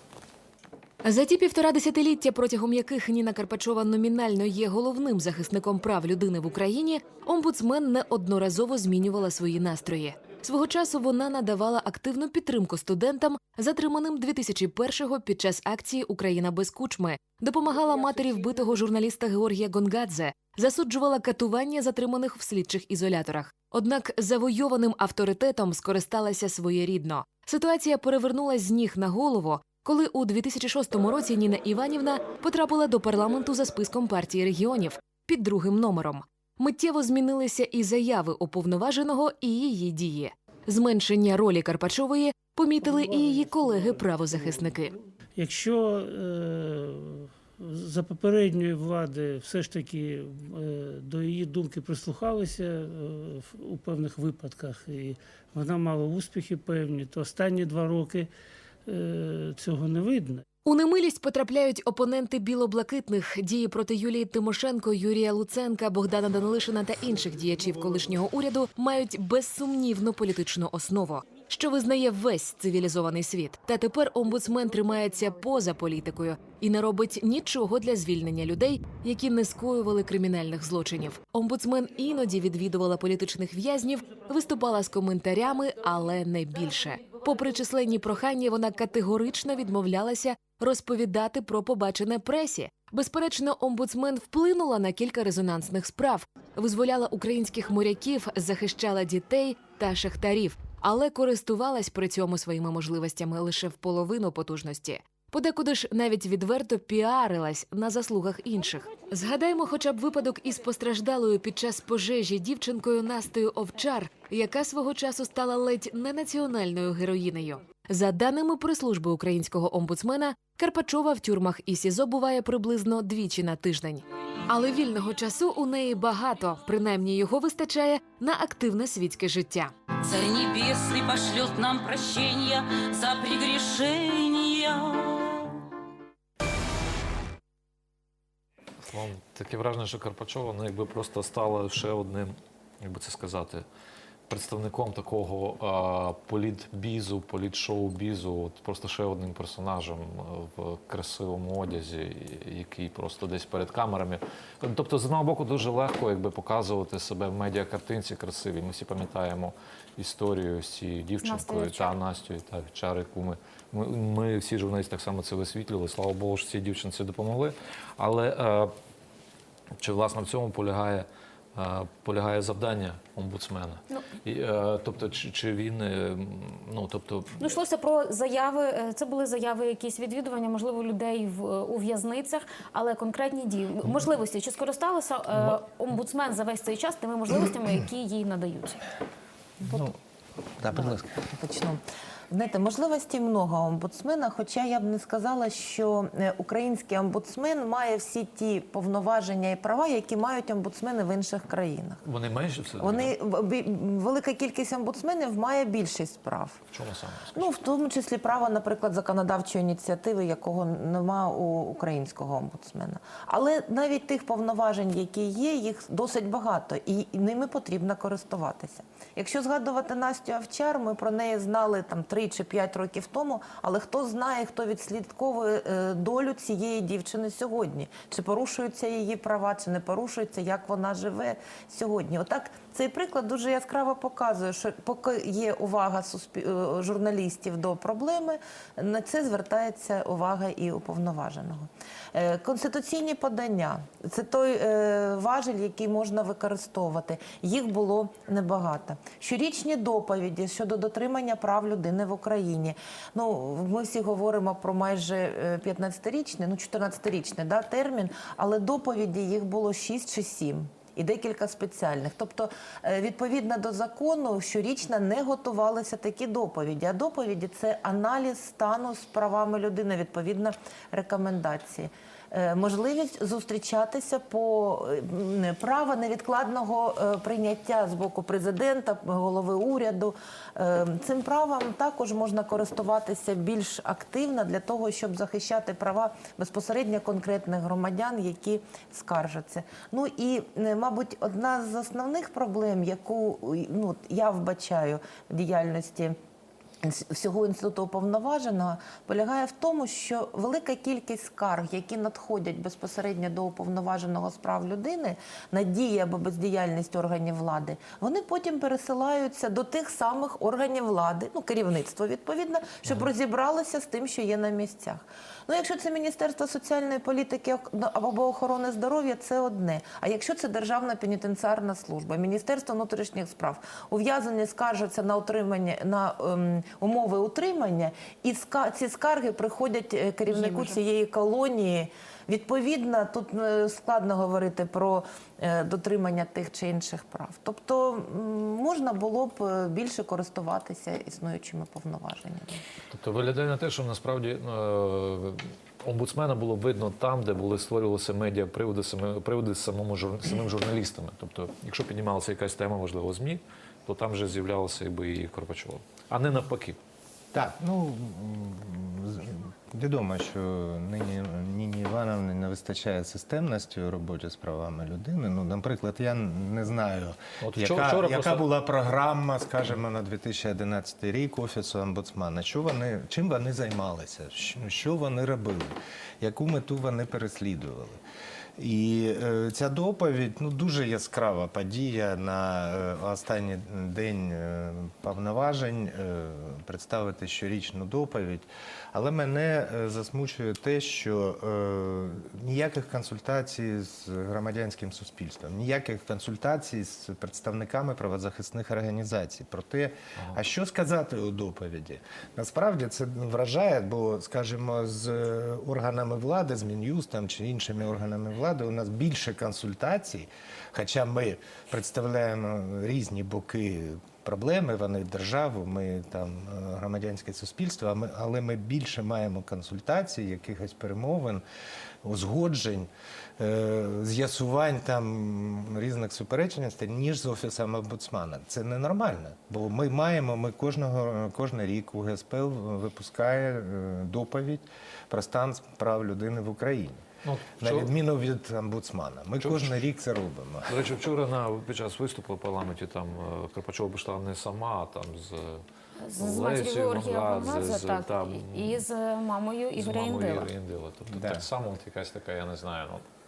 За ті півтора десятиліття, протягом яких Ніна Карпачова номінально є головним захисником прав людини в Україні, омбудсмен неодноразово змінювала свої настрої. Свого часу вона надавала активну підтримку студентам, затриманим 2001-го під час акції Україна без кучми, допомагала матері вбитого журналіста Георгія Гонгадзе, засуджувала катування затриманих в слідчих ізоляторах. Однак завойованим авторитетом скористалася своєрідно. Ситуація перевернулась з ніг на голову, коли у 2006 році Ніна Іванівна потрапила до парламенту за списком партії регіонів під другим номером. Миттєво змінилися і заяви уповноваженого, і її дії. Зменшення ролі Карпачової помітили і її колеги-правозахисники. Якщо е, за попередньої влади все ж таки е, до її думки прислухалися е, у певних випадках, і вона мала успіхи певні, то останні два роки цього не видно. У немилість потрапляють опоненти білоблакитних дії проти Юлії Тимошенко, Юрія Луценка, Богдана Данилишина та інших діячів колишнього уряду мають безсумнівну політичну основу, що визнає весь цивілізований світ. Та тепер омбудсмен тримається поза політикою і не робить нічого для звільнення людей, які не скоювали кримінальних злочинів. Омбудсмен іноді відвідувала політичних в'язнів, виступала з коментарями, але не більше. Попри численні прохання, вона категорично відмовлялася розповідати про побачене пресі. Безперечно, омбудсмен вплинула на кілька резонансних справ, визволяла українських моряків, захищала дітей та шахтарів, але користувалась при цьому своїми можливостями лише в половину потужності. Подекуди ж навіть відверто піарилась на заслугах інших. Згадаймо, хоча б випадок із постраждалою під час пожежі дівчинкою Настею Овчар, яка свого часу стала ледь не національною героїнею. За даними прес-служби українського омбудсмена, Карпачова в тюрмах і СІЗО буває приблизно двічі на тиждень. Але вільного часу у неї багато, принаймні його вистачає на активне світське життя. Царь Небесный пошлет нам прощения за прегрешения. Словом, таке враження, що Карпачова ну, якби просто стала ще одним, як би це сказати, представником такого а, політбізу, політшоу-бізу, от просто ще одним персонажем в красивому одязі, який просто десь перед камерами. Тобто, з одного боку, дуже легко якби, показувати себе в медіакартинці красивій. Ми всі пам'ятаємо історію з цією дівчинкою Настею та Настю, та Чар, яку ми, ми, ми всі журналісти так само це висвітлювали. Слава Богу, що цій дівчинці допомогли. Але е, чи власне в цьому полягає, е, полягає завдання омбудсмена? Ну. І, е, тобто, чи, чи він е, ну тобто Ну, йшлося про заяви. Це були заяви, якісь відвідування, можливо, людей в у в'язницях, але конкретні дії можливості. Чи скористалася е, омбудсмен за весь цей час тими можливостями, які їй надають? Ну, да, будь ласка. Почну. Знаєте, можливостей много омбудсмена, хоча я б не сказала, що е, український омбудсмен має всі ті повноваження і права, які мають омбудсмени в інших країнах. вони менше все Вони велика кількість омбудсменів має більшість прав. чому саме? Ну, в тому числі право, наприклад, законодавчої ініціативи, якого нема у українського омбудсмена. Але навіть тих повноважень, які є, їх досить багато, і ними потрібно користуватися. Якщо згадувати Настю Овчар, ми про неї знали там 3 чи 5 років тому, але хто знає, хто відслідковує е, долю цієї дівчини сьогодні? Чи порушуються її права, чи не порушуються, як вона живе сьогодні? Отак цей приклад дуже яскраво показує, що поки є увага е, журналістів до проблеми, на це звертається увага і уповноваженого. Е, Конституційні подання це той важель, який можна використовувати. Їх було небагато. Щорічні доповіді щодо дотримання прав людини в Україні. Ну, ми всі говоримо про майже е, 15-річний, ну 14-річний да, термін, але доповіді їх було 6 чи 7 і декілька спеціальних. Тобто, е, відповідно до закону, щорічно не готувалися такі доповіді. А доповіді це аналіз стану з правами людини, відповідно рекомендації. Е, Можливість зустрічатися по право невідкладного е, прийняття з боку президента, голови уряду. Е, Цим правом також можна користуватися більш активно для того, щоб захищати права безпосередньо конкретних громадян, які скаржаться. Ну і, мабуть, одна з основних проблем, яку ну, я вбачаю в діяльності. Всього інституту уповноваженого полягає в тому, що велика кількість скарг, які надходять безпосередньо до уповноваженого з прав людини на дії або бездіяльність органів влади, вони потім пересилаються до тих самих органів влади, ну керівництво відповідно, щоб розібралося з тим, що є на місцях. Ну, якщо це Міністерство соціальної політики ну, або охорони здоров'я, це одне. А якщо це Державна пенітенціарна служба, Міністерство внутрішніх справ, ув'язані скаржаться на утримання на ем, умови утримання, і ці скарги приходять е, керівнику цієї колонії. Відповідно, тут е, складно говорити про е, дотримання тих чи інших прав. Тобто можна було б більше користуватися існуючими повноваженнями. Тобто виглядає на те, що насправді омбудсмена було видно там, де були створювалися медіа приводи, приводи самому жур- самим журналістами. Тобто, якщо піднімалася якась тема важлива ЗМІ, то там вже з'являлося і Корпачова, а не навпаки. Так, ну відомо, що нині Ніні Івановні не вистачає системності у роботі з правами людини. Ну, наприклад, я не знаю, От яка, вчора- вчора яка просто- була програма, скажімо, на 2011 рік Офісу омбудсмана. Що вони, чим вони займалися? Що, що вони робили? Яку мету вони переслідували? І е, ця доповідь ну дуже яскрава подія на е, останній день е, повноважень е, представити щорічну доповідь. Але мене е, засмучує те, що е, ніяких консультацій з громадянським суспільством, ніяких консультацій з представниками правозахисних організацій про те, а що сказати у доповіді. Насправді це вражає, бо, скажімо, з е, органами влади, з Мін'юстом чи іншими органами влади у нас більше консультацій, хоча ми представляємо різні боки проблеми, вони державу, ми там е, громадянське суспільство, але ми більше маємо консультацій, якихось перемовин, узгоджень, е, з'ясувань там різних суперечностей, ніж з офісом омбудсмана. Це ненормально, бо ми маємо, ми кожного кожен рік УГСП випускає е, доповідь про стан прав людини в Україні. Ну, На вчора- відміну від омбудсмана. Ми кожен рік це робимо. До речі, вчора на під час виступу в парламенті там е, Карпачова прийшла не сама, а там з, З, з матір'ю Георгія Гонгадзе, так, там, і і з мамою Ігоря Індила. Тобто Да. так само якась така, я не знаю, ну.